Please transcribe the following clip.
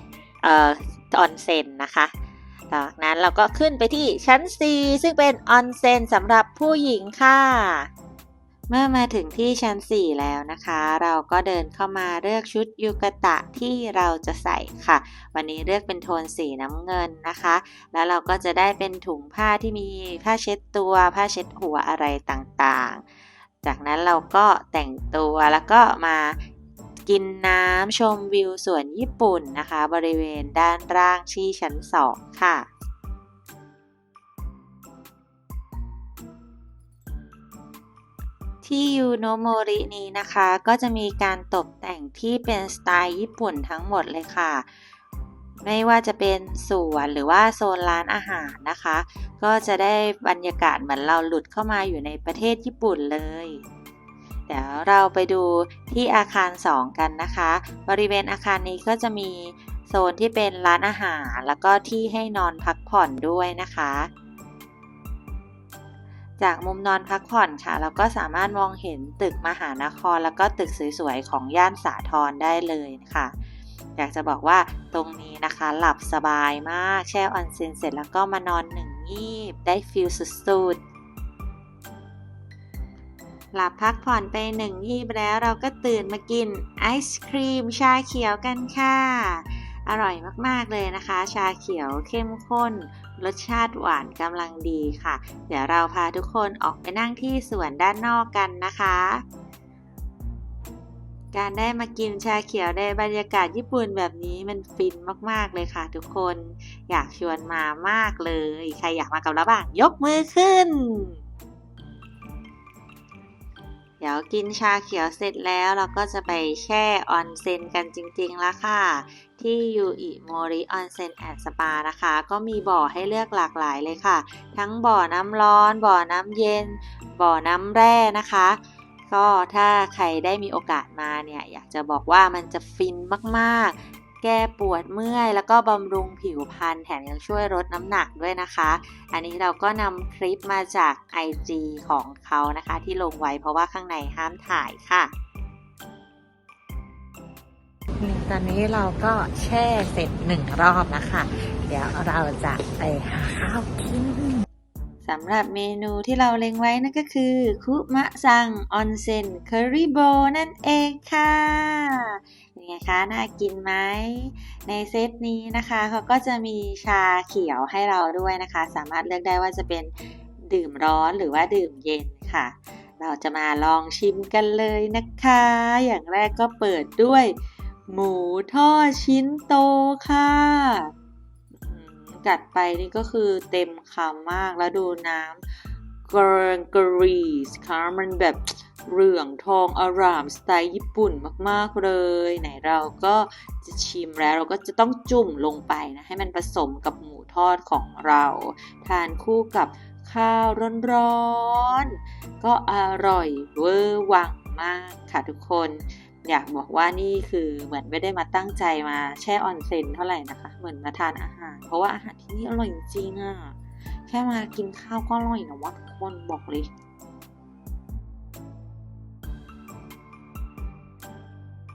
ออนเซ็นนะคะจากนั้นเราก็ขึ้นไปที่ชั้น 4 ซึ่งเป็นออนเซ็นสำหรับผู้หญิงค่ะ เมื่อมาถึงที่ชั้น 4 แล้วนะคะ เราก็เดินเข้ามาเลือกชุดยูกะตะที่เราจะใส่ค่ะ วันนี้เลือกเป็นโทนสีน้ำเงินนะคะ แล้วเราก็จะได้เป็นถุงผ้าที่มีผ้าเช็ดตัว ผ้าเช็ดหัวอะไรต่างๆ จากนั้นเราก็แต่งตัวแล้วก็มากินน้ำชมวิวสวนญี่ปุ่นนะคะ บริเวณด้านล่างที่ชั้น 2 ค่ะ ที่ยูโนโมรินี้นะคะ ก็จะมีการตกแต่งที่เป็นสไตล์ญี่ปุ่นทั้งหมดเลยค่ะ ไม่ว่าจะเป็นสวนหรือว่าโซนร้านอาหารนะคะ ก็จะได้บรรยากาศเหมือนเราหลุดเข้ามาอยู่ในประเทศญี่ปุ่นเลย เดี๋ยวเราไปดูที่อาคาร 2 กันนะคะ บริเวณอาคารนี้ก็จะมีโซนที่เป็นร้านอาหาร แล้วก็ที่ให้นอนพักผ่อนด้วยนะคะ จากมุมนอนพักผ่อนค่ะเราก็สามารถมองเห็นตึกมหานคร แล้วก็ตึกสวยๆของย่านสาทรได้เลยค่ะ อยากจะบอกว่าตรงนี้นะคะ หลับสบายมากแช่ออนเซ็นเสร็จแล้วก็มานอนหนึ่งงีบได้ฟิลสุดๆ หลับพักผ่อนไปหนึ่งงีบแล้วเราก็ตื่นมากินไอศครีมชาเขียวกันค่ะ อร่อยมาก ๆ เลยนะคะ ชาเขียวเข้มข้น รสชาติหวานกำลังดีค่ะ เดี๋ยวเราพาทุกคนออกไปนั่งที่สวนด้านนอกกันนะคะ การได้มากินชาเขียวในบรรยากาศญี่ปุ่นแบบนี้มันฟินมาก ๆ เลยค่ะ ทุกคนอยากชวนมามากเลย ใครอยากมากับเราบ้างยกมือขึ้นเดี๋ยวกินชาเขียวเสร็จแล้วเราก็จะไปแช่ออนเซ็นกันจริงๆแล้วค่ะ ที่ยูอิโมริออนเซ็นแอนด์สปานะคะ ก็มีบ่อให้เลือกหลากหลายเลยค่ะ ทั้งบ่อน้ำร้อน บ่อน้ำเย็น บ่อน้ำแร่นะคะ ก็ถ้าใครได้มีโอกาสมาเนี่ย อยากจะบอกว่ามันจะฟินมากๆ แก้ปวดเมื่อย แล้วก็บำรุงผิวพรรณแถมยังช่วยลดน้ำหนักด้วยนะคะ อันนี้เราก็นำคลิปมาจาก IG ของเขานะคะ ที่ลงไว้เพราะว่าข้างในห้ามถ่ายค่ะ ตอนนี้เราก็แช่เสร็จหนึ่งรอบนะคะ เดี๋ยวเราจะไปหาข้าวกินสำหรับเมนูที่เราเล็งไว้นั่นก็คือ คุมะซังออนเซนเคอรี่โบนั่นเองค่ะเป็นไงคะน่ากินไหม ในเซตนี้นะคะเขาก็จะมีชาเขียวให้เราด้วยนะคะ สามารถเลือกได้ว่าจะเป็นดื่มร้อนหรือว่าดื่มเย็นค่ะ เราจะมาลองชิมกันเลยนะคะ อย่างแรกก็เปิดด้วย หมูทอดชิ้นโตค่ะกัดไปนี่ก็คือเต็มคำมากแล้วดูน้ำกรนกรีสค่ะมันแบบเหลืองทองอารามสไตล์ญี่ปุ่นมากๆเลย ไหนเราก็จะชิมแล้วเราก็จะต้องจุ่มลงไปนะ ให้มันผสมกับหมูทอดของเรา ทานคู่กับข้าวร้อนๆก็อร่อยเวอร์วังมากค่ะทุกคน อยากบอกว่านี่คือเหมือนไม่ได้มาตั้งใจมาแช่ออนเซ็นเท่าไหร่นะคะ เหมือนมาทานอาหาร เพราะว่าอาหารที่นี่อร่อยจริงอะแค่มากินข้าวก็อร่อยนะว่าทุกคนบอกเลย